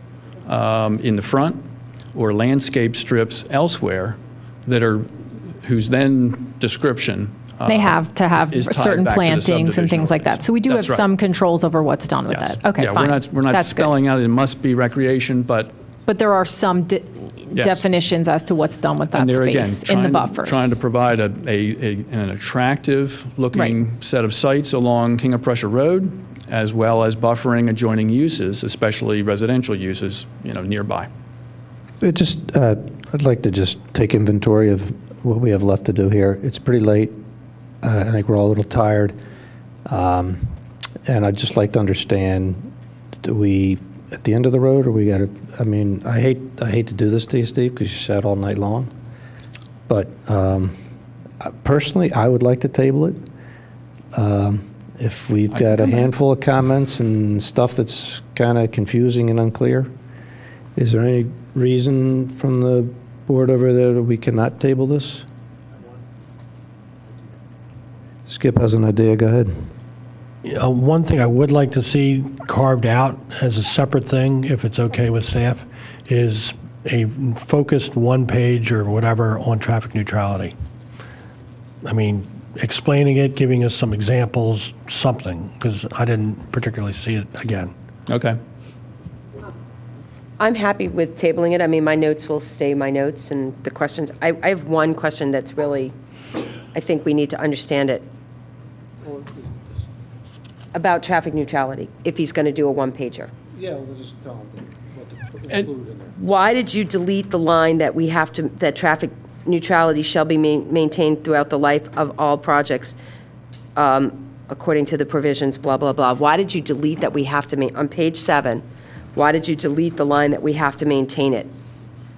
um, in the front or landscape strips elsewhere that are, whose then description. uh, They have to have is tied certain back to the plantings and things like subdivision that. So we do have ordinance. That's right. some controls over what's done with yes. that. Okay, Yeah, fine. we're not, we're not That's good. spelling out it must be recreation, but But there are some de- Yes. definitions as to what's done with that And there again, space in the trying- buffers. Trying to provide a, a, a- an attractive-looking set of sites along King of Prussia Road, as well as buffering adjoining uses, especially residential uses, you know, nearby. It just, uh, I'd like to just take inventory of what we have left to do here. It's pretty late. Uh, I think we're all a little tired. Um, And I'd just like to understand, do we, at the end of the road, or we got to, I mean, I hate, I hate to do this to you, Steve, because you sat all night long. But um, I- personally, I would like to table it. Um, If we've can got a come back. handful of comments and stuff that's kind of confusing and unclear, is there any reason from the board over there that we cannot table this? Skip has an idea, go ahead. Uh, One thing I would like to see carved out as a separate thing, if it's okay with staff, is a focused one page or whatever on traffic neutrality. I mean, explaining it, giving us some examples, something, because I didn't particularly see it again. Okay. I'm happy with tabling it. I mean, my notes will stay my notes and the questions. I, I have one question that's really, I think we need to understand it. About traffic neutrality, if he's going to do a one-pager. Yeah, we'll just tell them what to And- include in there. Why did you delete the line that we have to, that traffic neutrality shall be ma- maintained throughout the life of all projects um, according to the provisions, blah, blah, blah? Why did you delete that we have to ma, on page seven, why did you delete the line that we have to maintain it?